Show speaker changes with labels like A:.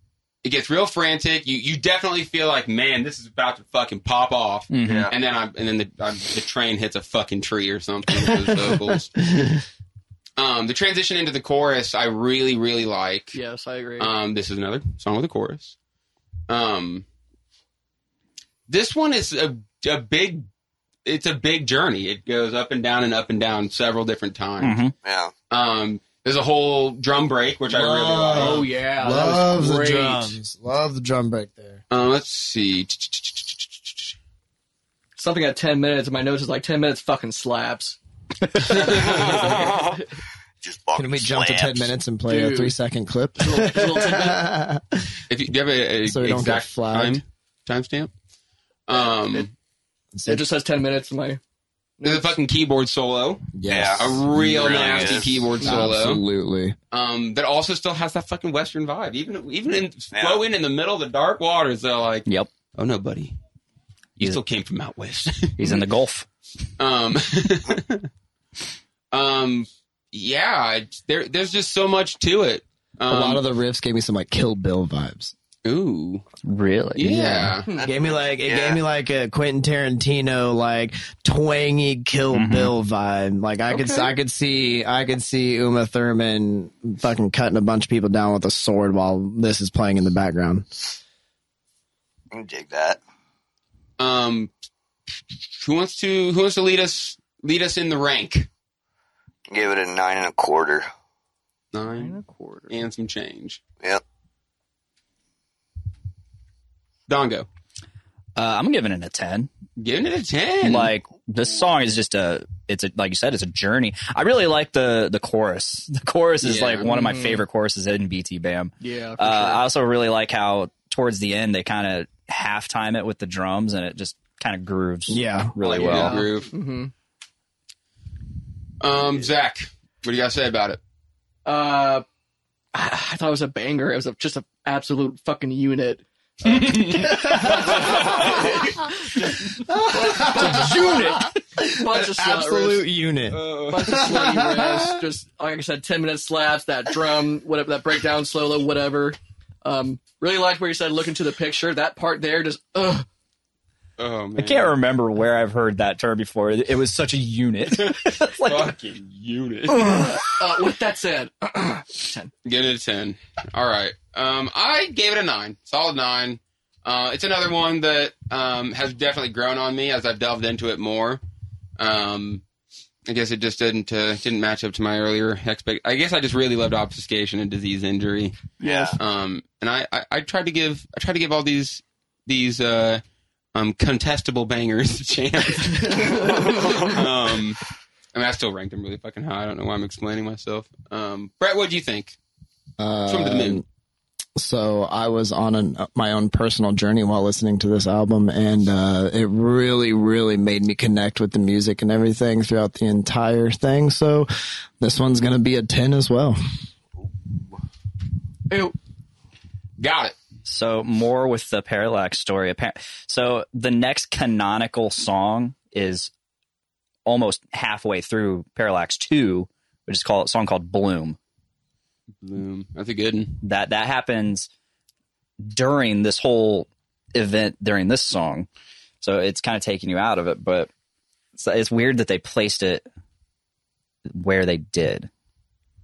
A: It gets real frantic. You you definitely feel like, man, this is about to fucking pop off.
B: Yeah.
A: And then I and then the I, the train hits a fucking tree or something with those vocals. Um, the transition into the chorus, I really really like.
C: Yes, I agree.
D: Uh,
A: Um, this is another song with a chorus. Um, this one is a, a big. It's a big journey. It goes up and down and up and down several different times.
E: Mhm.
B: Yeah.
D: Mm-hmm.
A: Um, there's a whole drum break, which I really like.
D: Wow.
C: oh yeah, that
D: Love
C: was
D: the
C: great.
D: drums. Love the drum break there.
A: Uh, let's see.
C: Something at ten minutes, and my notes is like ten minutes fucking slaps.
B: Just walk
D: Can we jump to ten minutes and play a
C: Dude.
D: three-second clip?
C: Little tidbit.
A: If you, do you have a, a
D: So we don't get
A: exact time
D: flagged.
A: timestamp, um,
C: it just says ten minutes. in My
A: there's a fucking keyboard solo,
D: yes.
A: a real
B: Really
A: nasty
B: is.
A: keyboard solo.
D: Absolutely.
A: um, that also still has that fucking Western vibe. Even even in
B: Yeah.
A: flowing in the middle of the dark waters, they're like,
E: Yep,
A: "Oh no, buddy, you
E: Yeah.
A: still came from out west."
E: he's in the Gulf.
A: um, um, yeah, it's- there there's just so much to it. Um,
D: a lot of the riffs gave me some like Kill Bill vibes.
A: ooh,
E: Really?
A: yeah,
D: Gave me like it
B: Yeah.
D: gave me like a Quentin Tarantino like twangy Kill Bill vibe. Like I could
A: Okay.
D: I could see I could see Uma Thurman fucking cutting a bunch of people down with a sword while this is playing in the background.
B: I can dig that.
A: um, who wants to who wants to lead us lead us in the rank
B: Give it a nine and a quarter.
A: nine and some change?
B: Yep.
A: Dongo,
E: Uh, I'm giving it a ten.
A: giving it a ten.
E: like this song is just a it's a like you said it's a journey i really like the the chorus the chorus is
A: Yeah.
E: like one of my favorite choruses in bt bam
C: yeah, for
E: uh, i
C: sure.
E: also really like how towards the end they kind of halftime it with the drums and it just kind of grooves
D: Yeah.
E: really
A: Like a good
E: well
A: groove.
C: Mhm.
A: Um, Zach, what do you got to say about it?
C: Uh, I I thought it was a banger. It was a, just an absolute fucking unit. Uh, just, just a unit. Bunch of slut riffs.
D: unit.
C: Bunch of slutty riffs. Just like I said, ten minute slaps. That drum, whatever. That breakdown solo, whatever. Um, really liked where you said look into the picture. That part there, just uh, ugh.
A: Oh man,
E: i can't remember where i've heard that term before it it was such a unit It's like,
A: Fucking unit.
C: Uh, with that said, ten.
A: Give it a ten. All right. Um, I gave it a nine, solid nine. Uh, it's another one that um, has definitely grown on me as I've delved into it more. Um, I guess it just didn't uh, didn't match up to my earlier expect. I guess I just really loved obfuscation and disease injury.
B: Yeah.
A: Um, and I, I, I tried to give I tried to give all these these uh, um, contestable bangers a chance. um, I mean, I still ranked them really fucking high. I don't know why I'm explaining myself. Um, Brett, what do you think? Swim to the moon.
D: Um, so I was on an, my own personal journey while listening to this album, and uh, it really, really made me connect with the music and everything throughout the entire thing. So this one's going to be a 10 as well.
C: Ew.
A: Got it.
E: so more with the parallax story Appar- so the next canonical song is almost halfway through Parallax Two, which is called a song called Bloom.
A: Bloom. That's a good one.
E: That that happens during this whole event during this song, so it's kind of taking you out of it. But it's, it's weird that they placed it where they did.